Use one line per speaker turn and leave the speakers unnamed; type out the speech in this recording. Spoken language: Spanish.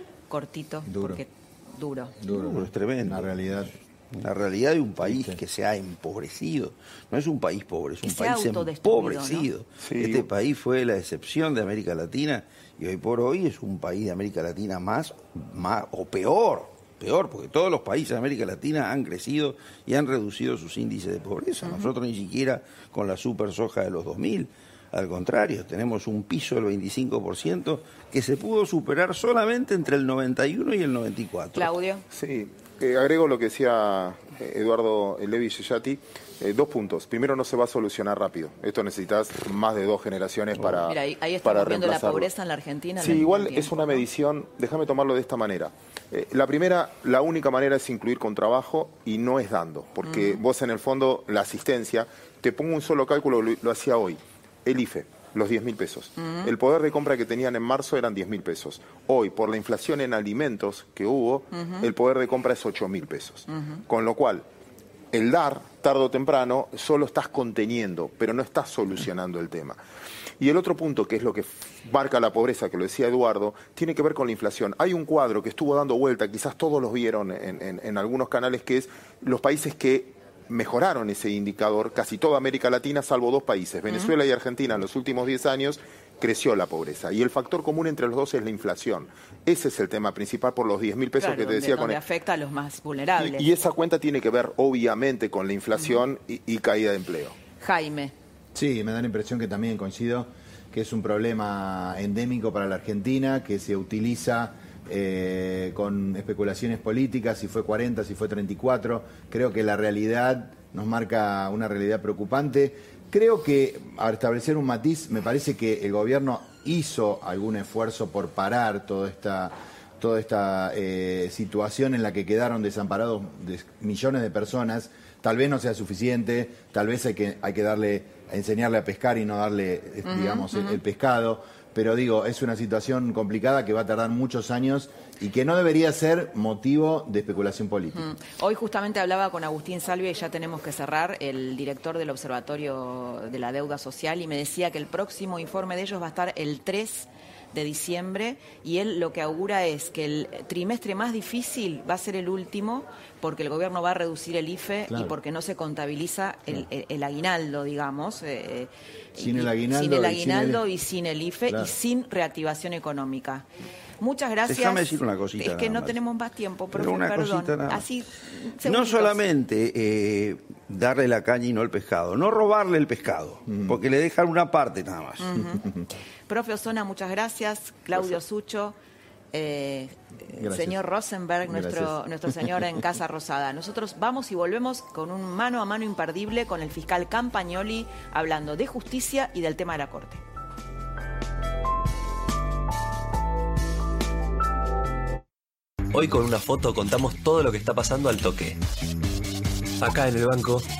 Cortito.
Duro.
Porque duro.
Duro, es tremendo.
La realidad.
La realidad de un país que se ha empobrecido. No es un país pobre, es un
Que se ha
país empobrecido.
Sí.
Este país fue la excepción de América Latina y hoy por hoy es un país de América Latina más, más o peor, peor, porque todos los países de América Latina han crecido y han reducido sus índices de pobreza. Nosotros ni siquiera con la super soja de los 2000. Al contrario, tenemos un piso del 25% que se pudo superar solamente entre el 91 y el 94.
Claudio.
Sí, eh, agrego lo que decía Eduardo Levi Yeyati. Eh, dos puntos. Primero, no se va a solucionar rápido. Esto necesitas más de dos generaciones para,
Mira, ahí, ahí
para
viendo la pobreza en la Argentina.
Sí,
al
igual es una medición, déjame tomarlo de esta manera. Eh, la primera, la única manera es incluir con trabajo y no es dando, porque
Mm.
vos en el fondo, la asistencia, te pongo un solo cálculo, lo, lo hacía hoy, el IFE, los 10 mil pesos.
Mm.
El poder de compra que tenían en marzo eran 10 mil pesos. Hoy, por la inflación en alimentos que hubo, el poder de compra es 8 mil pesos. Con lo cual, el dar, tarde o temprano, solo estás conteniendo, pero no estás solucionando el tema. Y el otro punto, que es lo que marca la pobreza, que lo decía Eduardo, tiene que ver con la inflación. Hay un cuadro que estuvo dando vuelta, quizás todos los vieron en, en- en algunos canales, que es los países que mejoraron ese indicador, casi toda América Latina, salvo dos países, Venezuela y Argentina, en los últimos 10 años creció la pobreza. Y el factor común entre los dos es la inflación. Ese es el tema principal por los 10 mil pesos
Claro,
que te
donde-
decía con
donde afecta a los más vulnerables.
y, y esa cuenta tiene que ver, obviamente, con la inflación y, y caída de empleo.
Jaime.
Sí, me da la impresión que también coincido que es un problema endémico para la Argentina, que se utiliza eh, con especulaciones políticas, si fue 40, si fue 34. Creo que la realidad nos marca una realidad preocupante. Creo que, al establecer un matiz, me parece que el gobierno hizo algún esfuerzo por parar toda esta toda esta eh, situación en la que quedaron desamparados de- millones de personas, tal vez no sea suficiente, tal vez hay que, hay que darle, enseñarle a pescar y no darle, eh, digamos, el, pescado. Pero digo, es una situación complicada que va a tardar muchos años y que no debería ser motivo de especulación política.
Hoy justamente hablaba con Agustín Salvia y ya tenemos que cerrar, el director del Observatorio de la Deuda Social, y me decía que el próximo informe de ellos va a estar el 3 de diciembre y él lo que augura es que el trimestre más difícil va a ser el último porque el gobierno va a reducir el IFE y porque no se contabiliza el, el- el aguinaldo, digamos. eh,
Sin el aguinaldo
sin el
y sin
aguinaldo
el-
y sin el IFE
Claro.
y sin reactivación económica. Muchas gracias.
Déjame decir una cosita
Es que no
más.
tenemos más tiempo,
Pero
profe,
una
perdón.
cosita nada más.
Así,
No solamente eh, darle la caña y no el pescado, no robarle el pescado, porque le dejan una parte nada más.
Ujú. Profe Osona, muchas gracias. Claudio Sucho, eh,
Gracias.
señor Rosenberg, nuestro,
Gracias.
nuestro señor en Casa Rosada. Nosotros vamos y volvemos con un mano a mano imperdible con el fiscal Campagnoli hablando de justicia y del tema de la Corte.
Hoy con una foto contamos todo lo que está pasando al toque. Acá en el banco,